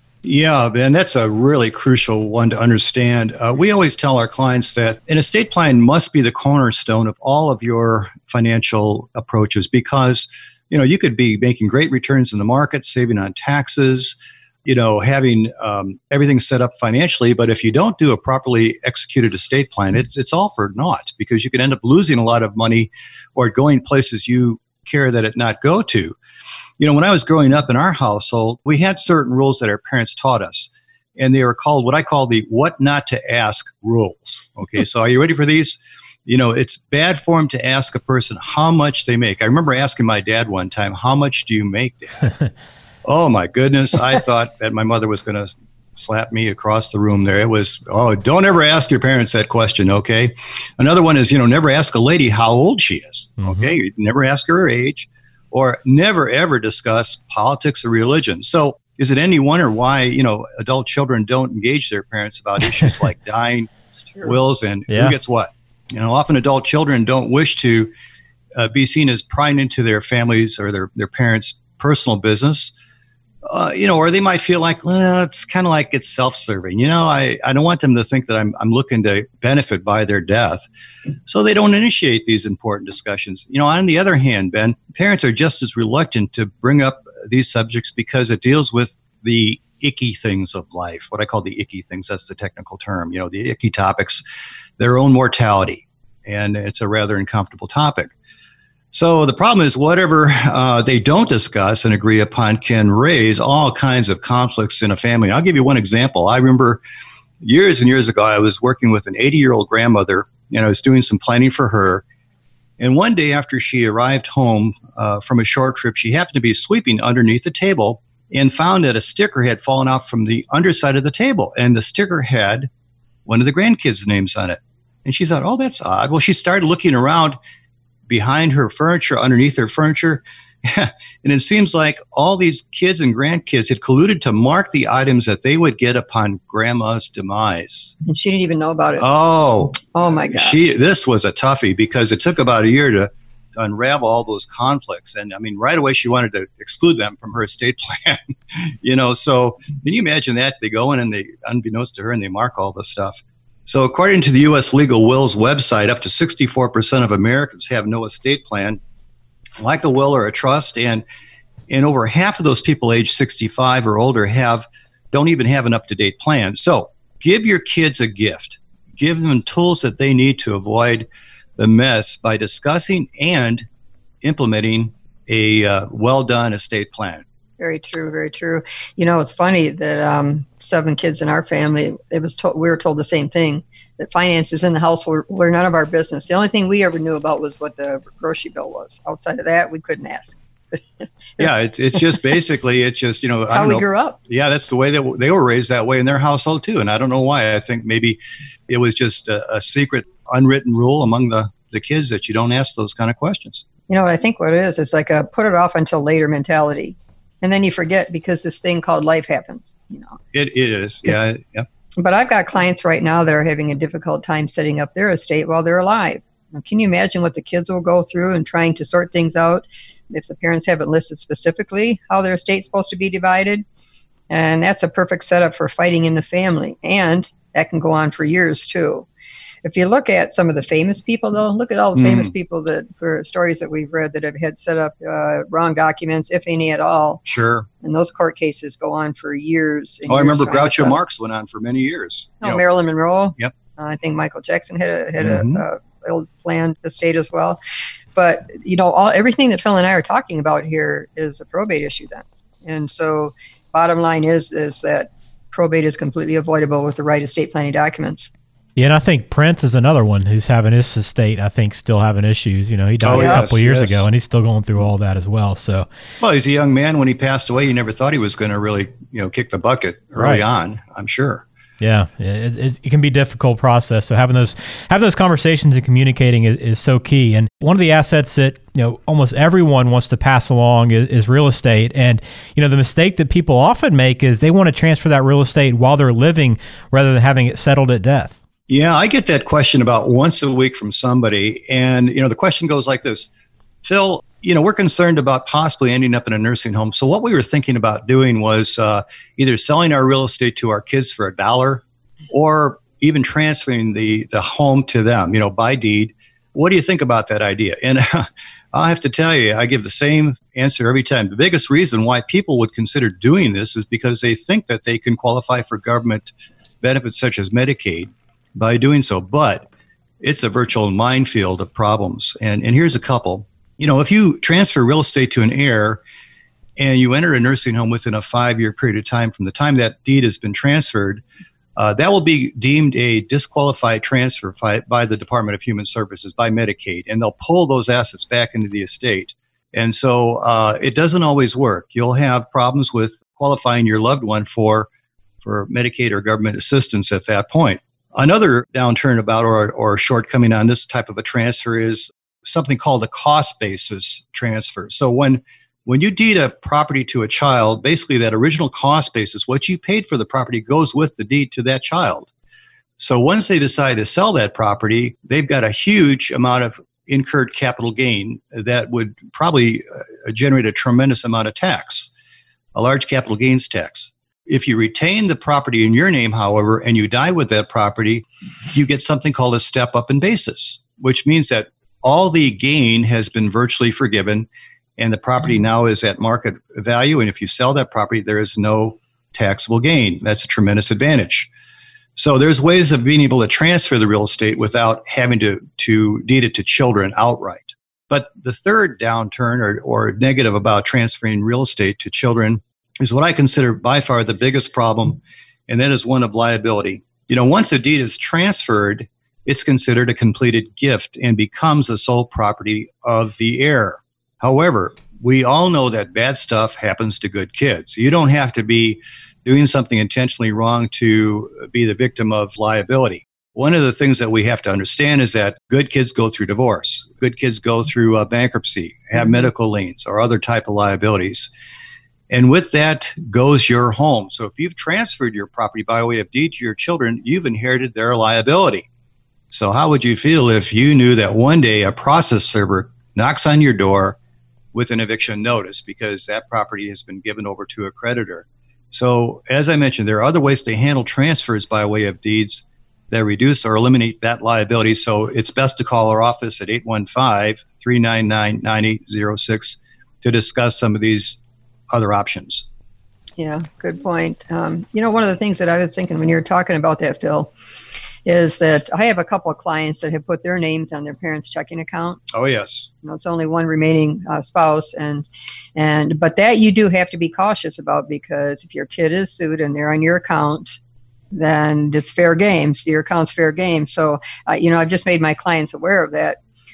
Yeah, and that's a really crucial one to understand. Uh, we always tell our clients that an estate plan must be the cornerstone of all of your financial approaches because you know you could be making great returns in the market, saving on taxes, you know, having um, everything set up financially, but if you don't do a properly executed estate plan, it's it's all for naught because you can end up losing a lot of money or going places you care that it not go to you know, when I was growing up in our household, we had certain rules that our parents taught us, and they were called what I call the what not to ask rules. Okay, so are you ready for these? You know, it's bad form to ask a person how much they make. I remember asking my dad one time, How much do you make, Dad? oh, my goodness. I thought that my mother was going to slap me across the room there. It was, oh, don't ever ask your parents that question, okay? Another one is, you know, never ask a lady how old she is, okay? You never ask her her age or never ever discuss politics or religion. So is it any wonder why, you know, adult children don't engage their parents about issues like dying, wills, and Yeah. who gets what? You know, often adult children don't wish to uh, be seen as prying into their families or their, their parents' personal business. Uh, you know, or they might feel like, well, it's kind of like it's self-serving. You know, I, I don't want them to think that I'm, I'm looking to benefit by their death. So they don't initiate these important discussions. You know, on the other hand, Ben, parents are just as reluctant to bring up these subjects because it deals with the icky things of life, what I call the icky things. That's the technical term. You know, the icky topics, their own mortality, and it's a rather uncomfortable topic. So the problem is, whatever uh, they don't discuss and agree upon can raise all kinds of conflicts in a family. I'll give you one example. I remember years and years ago, I was working with an 80 year old grandmother, and I was doing some planning for her. And one day after she arrived home uh, from a short trip, she happened to be sweeping underneath the table and found that a sticker had fallen off from the underside of the table. And the sticker had one of the grandkids' names on it. And she thought, oh, that's odd. Well, she started looking around behind her furniture, underneath her furniture. and it seems like all these kids and grandkids had colluded to mark the items that they would get upon grandma's demise. And she didn't even know about it. Oh, oh my God. She this was a toughie because it took about a year to, to unravel all those conflicts. And I mean, right away she wanted to exclude them from her estate plan. you know, so can you imagine that? They go in and they, unbeknownst to her, and they mark all the stuff. So, according to the U.S. Legal Wills website, up to 64% of Americans have no estate plan, like a will or a trust, and and over half of those people age 65 or older have don't even have an up-to-date plan. So, give your kids a gift. Give them tools that they need to avoid the mess by discussing and implementing a uh, well-done estate plan. Very true, very true. You know, it's funny that um, seven kids in our family, it was told, we were told the same thing that finances in the house were, were none of our business. The only thing we ever knew about was what the grocery bill was. Outside of that, we couldn't ask. yeah, it's it's just basically it's just you know that's how we know. grew up. Yeah, that's the way that they were raised that way in their household too, and I don't know why. I think maybe it was just a, a secret, unwritten rule among the the kids that you don't ask those kind of questions. You know what I think what it is? It's like a put it off until later mentality and then you forget because this thing called life happens you know. It, it is. Yeah. Yeah but i've got clients right now that are having a difficult time setting up their estate while they're alive. Now, can you imagine what the kids will go through and trying to sort things out if the parents haven't listed specifically how their estate's supposed to be divided? And that's a perfect setup for fighting in the family. And that can go on for years too if you look at some of the famous people, though, look at all the mm. famous people that for stories that we've read that have had set up uh, wrong documents, if any at all. Sure. And those court cases go on for years. oh, years I remember Groucho Marx went on for many years. Oh, you know. Marilyn Monroe. Yep. Uh, I think Michael Jackson had a had mm-hmm. a, a planned estate as well. But you know, all everything that Phil and I are talking about here is a probate issue then. And so, bottom line is is that probate is completely avoidable with the right estate planning documents. Yeah, and I think Prince is another one who's having his estate. I think still having issues. You know, he died oh, a yes, couple years yes. ago, and he's still going through all that as well. So, well, he's a young man. When he passed away, you never thought he was going to really, you know, kick the bucket early right. on. I'm sure. Yeah, it, it, it, can be a difficult process. So having those having those conversations and communicating is, is, so key. And one of the assets that you know almost everyone wants to pass along is, is, real estate. And you know the mistake that people often make is they want to transfer that real estate while they're living rather than having it settled at death. Yeah, I get that question about once a week from somebody. And, you know, the question goes like this Phil, you know, we're concerned about possibly ending up in a nursing home. So, what we were thinking about doing was uh, either selling our real estate to our kids for a dollar or even transferring the, the home to them, you know, by deed. What do you think about that idea? And I have to tell you, I give the same answer every time. The biggest reason why people would consider doing this is because they think that they can qualify for government benefits such as Medicaid by doing so. But it's a virtual minefield of problems. And, and here's a couple. You know, if you transfer real estate to an heir and you enter a nursing home within a five year period of time from the time that deed has been transferred, uh, that will be deemed a disqualified transfer by, by the Department of Human Services, by Medicaid, and they'll pull those assets back into the estate. And so uh, it doesn't always work. You'll have problems with qualifying your loved one for, for Medicaid or government assistance at that point. Another downturn about or, or shortcoming on this type of a transfer is something called a cost basis transfer. So when when you deed a property to a child, basically that original cost basis, what you paid for the property goes with the deed to that child. So once they decide to sell that property, they've got a huge amount of incurred capital gain that would probably uh, generate a tremendous amount of tax, a large capital gains tax. If you retain the property in your name, however, and you die with that property, you get something called a step up in basis, which means that all the gain has been virtually forgiven and the property mm-hmm. now is at market value. And if you sell that property, there is no taxable gain. That's a tremendous advantage. So there's ways of being able to transfer the real estate without having to, to deed it to children outright. But the third downturn or, or negative about transferring real estate to children is what I consider by far the biggest problem, and that is one of liability. You know, once a deed is transferred, it's considered a completed gift and becomes the sole property of the heir. However, we all know that bad stuff happens to good kids. You don't have to be doing something intentionally wrong to be the victim of liability. One of the things that we have to understand is that good kids go through divorce. Good kids go through uh, bankruptcy, have mm-hmm. medical liens or other type of liabilities. And with that goes your home. So if you've transferred your property by way of deed to your children, you've inherited their liability. So how would you feel if you knew that one day a process server knocks on your door with an eviction notice because that property has been given over to a creditor? So, as I mentioned, there are other ways to handle transfers by way of deeds that reduce or eliminate that liability. So, it's best to call our office at 815 399 9806 to discuss some of these other options. Yeah, good point. Um, you know, one of the things that I was thinking when you were talking about that, Phil, is that I have a couple of clients that have put their names on their parents' checking account. Oh yes. You know, it's only one remaining uh, spouse, and and but that you do have to be cautious about because if your kid is sued and they're on your account, then it's fair game. So your account's fair game. So uh, you know, I've just made my clients aware of that.